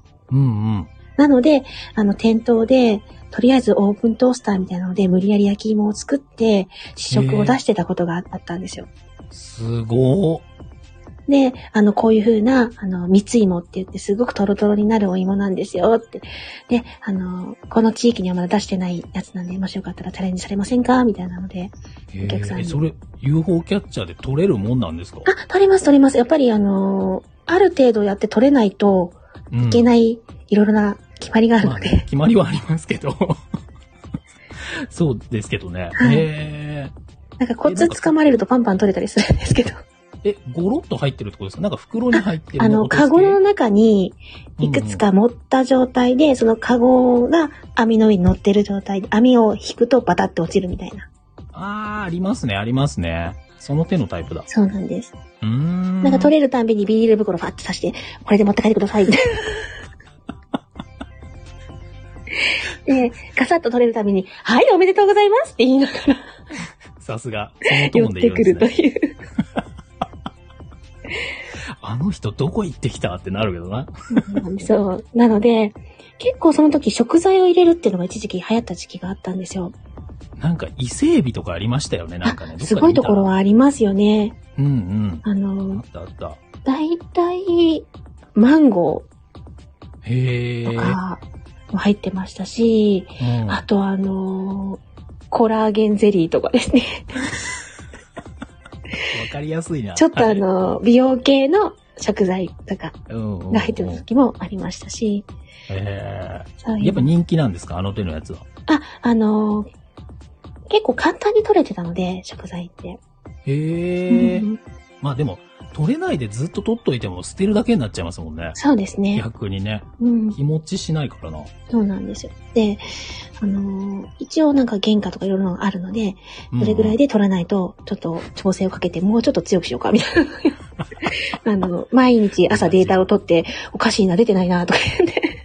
うんうん。なので、あの、店頭で、とりあえずオープントースターみたいなので、無理やり焼き芋を作って、試食を出してたことがあったんですよ。すごー。で、あの、こういう風な、あの、蜜芋って言って、すごくトロトロになるお芋なんですよって。で、あの、この地域にはまだ出してないやつなんで、もしよかったらチャレンジされませんか？みたいなので。えお客さんにー、それ、UFO キャッチャーで取れるもんなんですか？あ、取れます取れます。やっぱりあの、ある程度やって取れないとうんいけない、いろいろな決まりがあるまあので。ね決まりはありますけど。そうですけどね。はいへなんかコツ掴まれるとパンパン取れたりするんですけど。ーえ、ゴロッと入ってるってことですか？なんか袋に入ってるあの、カゴの系中に、いくつか持った状態で、そのカゴが網の上に乗ってる状態で、網を引くとバタって落ちるみたいな。あー、ありますね、ありますね。その手のタイプだ。そうなんです。うーん。なんか取れるたんびにビニール袋ファって刺して、これで持って帰ってください。みたいなで、ガサッと取れるたびに、はい、おめでとうございますって言いながらさすが。そのトーンで言てくうんですね。るという。あの人どこ行ってきたってなるけどな。そう。なので、結構その時食材を入れるっていうのが一時期流行った時期があったんですよ。なんか伊勢海老とかありましたよね、なんかね。あすごいところは。はありますよね。うんうん。ああのっ、たあった。だいたいマンゴーと。かも入ってましたし、うんあとあの、コラーゲンゼリーとかですね。わかりやすいな。ちょっとあはい、の、美容系の食材とかが入ってる時もありましたし、へえ。やっぱ人気なんですか？あの手のやつは。あ、あの、結構簡単に取れてたので、食材って。へえ。うんまあでも、取れないでずっと取っといても捨てるだけになっちゃいますもんね。そうですね。逆にね。うん。日持ちしないからな。そうなんですよ。で、あのー一応なんか原価とかいろいろあるので、どれぐらいでで取らないと、ちょっと調整をかけて、もうちょっと強くしようか、みたいな。あの、毎日朝データを取って、おかしいな、出てないな、とか言って、